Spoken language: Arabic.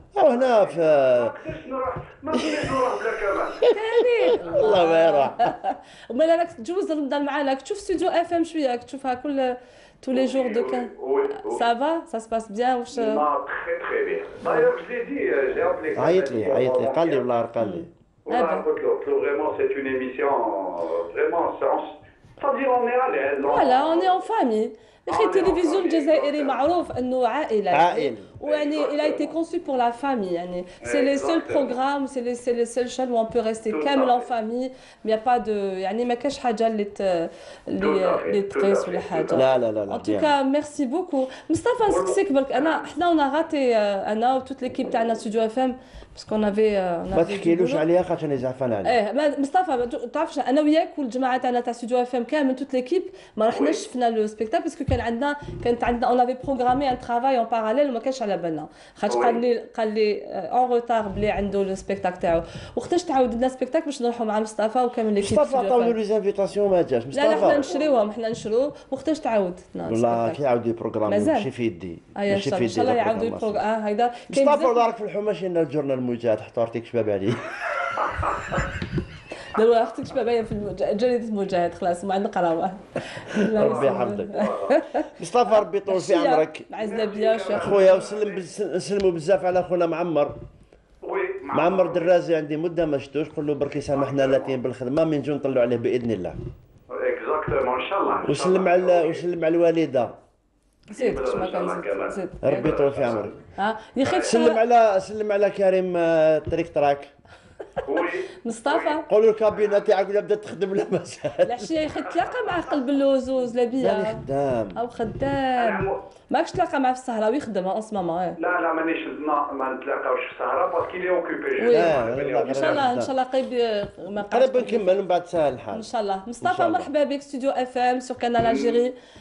أو هنا في ما نقدرش نروح بلا كمال الله ما يروح. ومالا راك تجوز رمضان معانا تشوف ستوديو اف ام شوية تشوفها كل tous les jours de camp. Oui, oui. Ça va? Ça se passe bien je... Très très bien. D'ailleurs, je l'ai dit, euh, j'ai appelé. Aïtli, aïtli, Kali, Vlar, Kali. Vraiment, c'est une émission euh, vraiment en sens. C'est-à-dire, on est à l'aise. Voilà, on est en famille. La اخي التلفزيون الجزائري معروف انه عائله عائله عائلي ويعني il a été conçu pour la famille يعني c'est les seuls programmes c'est les c'est les seules chaînes où on peut rester كامل en famille. Mais y a pas de يعني ما كاش حاجة اللي ت... اللي اللي تقيس ولا حاجة لا لا لا لا en tout cas merci beaucoup. مصطفى نسقسيك برك انا حنا أنا غاتي أنا وتوت ليكيب تاعنا ستوديو اف ام باسكو افي ما تحكيلوش عليها خاطر أنا زعفان عليه إيه مصطفى تعرفش أنا وياك والجماعه تاعنا تاع ستوديو اف ام كامل توت ليكيب ما رحناش شفنا لو سبيكتاكل باسكو كان عندنا كانت عندنا اون افي بروغرامي ان ترافاي اون باراليل وما كانش على بالنا. خاطر قال لي قال لي اون روتار بلي عنده لو سبيكتاك تاعو. وقتاش تعاود لنا سبيكتاك باش نروحوا مع مصطفى وكامل ليكيب مصطفى عطاو لي زانفيتاسيون ما جاش. مصطفى لا لا حنا نشريوهم حنا نشرو. وقتاش تعاود والله كي يعاودوا البروغرام ماشي في يدي ماشي في يدي إن شاء الله يعاودوا البروغرام آه هيدا مصطفى ولا راك في الحومة شينا الجورنال حطوا ارتيك شباب عليه دابا أختك شبابيه في جريدة مجاهد خلاص ما عندنا قراوة. ربي يحفظك. مصطفى ربي يطول في عمرك. عزنا بيا خويا وسلم نسلموا بزاف على خونا معمر. معمر. درازي عندي مدة ما شفتوش. قول له برك يسامحنا لاتين بالخدمة. من نجو نطلعوا عليه بإذن الله. اكزاكتومون إن شاء الله وسلم على وسلم على الوالدة. زيد ما كان زيد ربي يطول في عمرك. ها؟ يا أخي سلم على سلم على كريم طريق تراك. مصطفى. قولوا الكابينه تاعك ولا بدات تخدم ولا مازال العشيه يا أخي تلاقى مع قلب اللوزوز لبيا. خدام. أو خدام. ماكش تلاقى معاه في السهره ويخدم اون ماما لا لا مانيش ما نتلاقاوش في السهره باسكو لي أوكوبي. إن شاء الله إن شاء الله قريب قريب نكمل من بعد سهل الحال. إن شاء الله. مصطفى مرحبا بك ستوديو اف ام سور كانال الجيري